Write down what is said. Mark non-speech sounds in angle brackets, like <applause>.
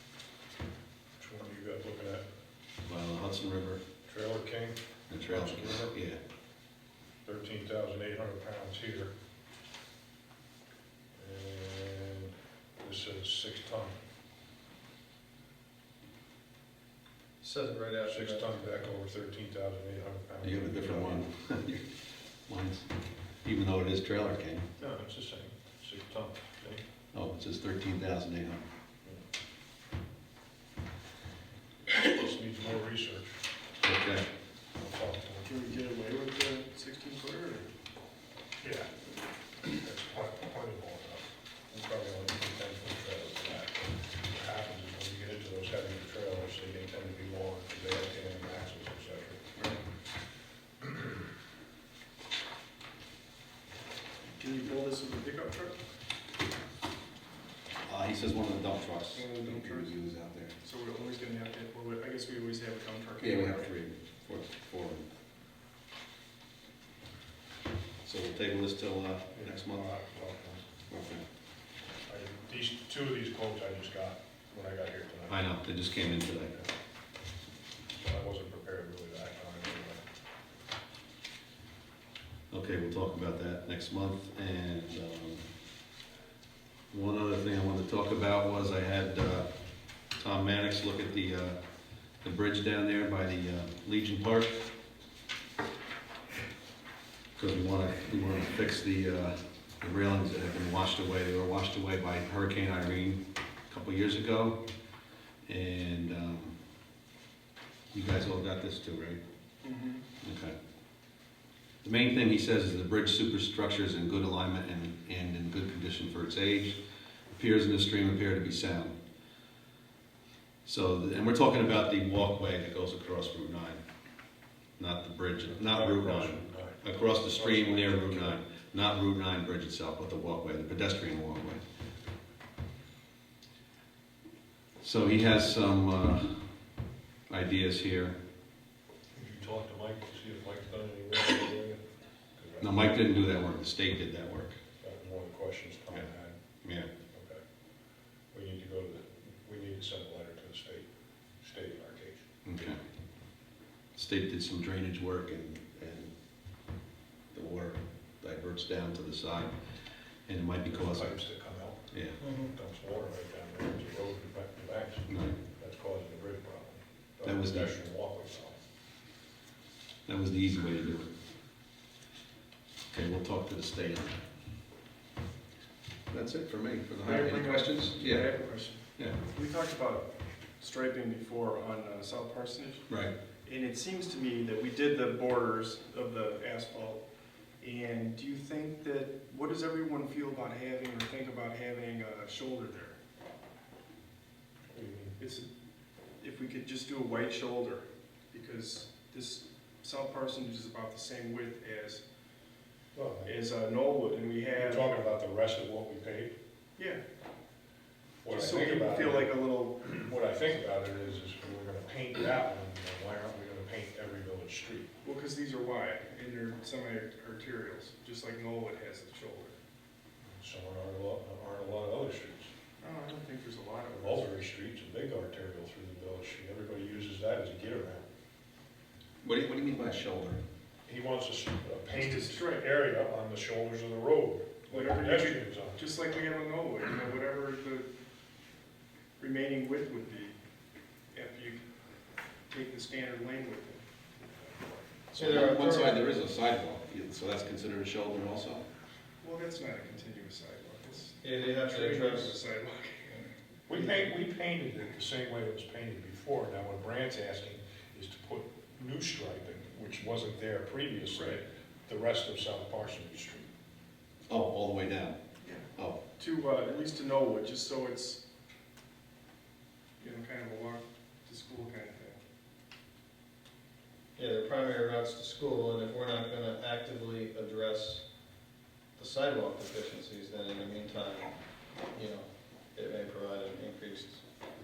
Which one you got looking at? Well, the Hudson River Trailer King, and Trail, Hudson River? yeah. thirteen thousand eight hundred pounds here. And this is six ton, Says it right after six that. ton back over thirteen thousand eight hundred pounds. You have a different one. <laughs> Mine's, even though it is Trailer King, No, it's the same, six ton, see? oh, it says thirteen thousand eight hundred. This needs more research. Okay, I'll talk to him. Can we get away with the sixteen footer? Yeah. That's plenty, plenty more enough. We probably only need ten foot trailers for that. What happens is when you get into those heavier trailers, they get- tend to be long, because they have tandem axles, et cetera. Can you build this with a pickup truck? uh, he says one of the dump trucks. One of the dump trucks. we Use out there. So we're always gonna have to, well, we- I guess we always have a dump truck. Yeah, we have anyway. three, four, four. So we'll table this till, uh, next month? All right, well, Okay. I- These, two of these quotes I just got when I got here tonight. I know, they just came in today. So I wasn't prepared really to act on it anyway. Okay, we'll talk about that next month, and, um, one other thing I wanted to talk about was I had, uh, Tom Maddox look at the, uh, the bridge down there by the uh, Legion Park. Cause we wanna, we wanna fix the, uh, the railings that have been washed away, they were washed away by Hurricane Irene a couple years ago. And, um, you guys all got this too, right? Mhm. Okay. The main thing he says is the bridge superstructure is in good alignment and, and in good condition for its age. Piers in the stream appear to be sound. So, th- and we're talking about the walkway that goes across Route nine, not the bridge, not Route uh, nine. Across the stream near Route nine, not Route nine bridge itself, but the walkway, the pedestrian walkway. So he has some, uh, ideas here. Did you talk to Mike, see if Mike's done any work in the area? 'Cause I- No, Mike didn't do that work, the state did that work. That was one of the questions Tom Yeah. had. Yeah, Okay. We need to go to the, we need to send a letter to the state, state in our case. okay. State did some drainage work and, and the water diverts down to the side and it might be causing, Pipes that come out, yeah. dumps water right down there, it's a road in back to back, no, that's causing a bridge problem. That was the- Pedestrian walkway problem. That was the easy way to do it. Okay, we'll talk to the state on that. That's it for me, for the I have highway. Any one more- questions? I have a question. Yeah. We talked about striping before on uh, South Parsonage, Right, and it seems to me that we did the borders of the asphalt. And do you think that, what does everyone feel about having or think about having a shoulder there? What do you mean? It's, if we could just do a white shoulder, because this South Parsonage is about the same width as, Well, as uh, Knollwood, and we You're have, talking about the rest of what we paid? yeah, What I so think we about feel it- like a little, What I think about it is, is we we're gonna paint that one, then why aren't we gonna paint every village street? well, because these are wide, and they're semi-arterials, just like Knollwood has the shoulder. So aren't a lot, aren't a lot of other streets. Oh, I don't think there's a lot of those. Mulberry Street's a big arterial through the village, street. everybody uses that as a get around. what do you, what do you mean by shoulder? He wants a s- a painted Just a stripe. area on the shoulders of the road, like Whatever you do, pedestrians on. just like we have on Knollwood, you know, whatever the remaining width would be, after you take the standard lane width. So on one side, there is a sidewalk, so that's considered a shoulder also? Well, that's not a continuous sidewalk, it's. Yeah, they have to Trade address is a sidewalk. We paint, we painted it the same way it was painted before, now what Brandt's asking is to put new striping, which wasn't there previously, the rest of South Parsonage Street. Oh, all the way down, Yeah. oh. To, uh, at least to Knollwood, just so it's, you know, kind of a walk to school kind of thing. Yeah, their primary routes to school, and if we're not gonna actively address the sidewalk deficiencies, then in the meantime, you know, it may provide an increased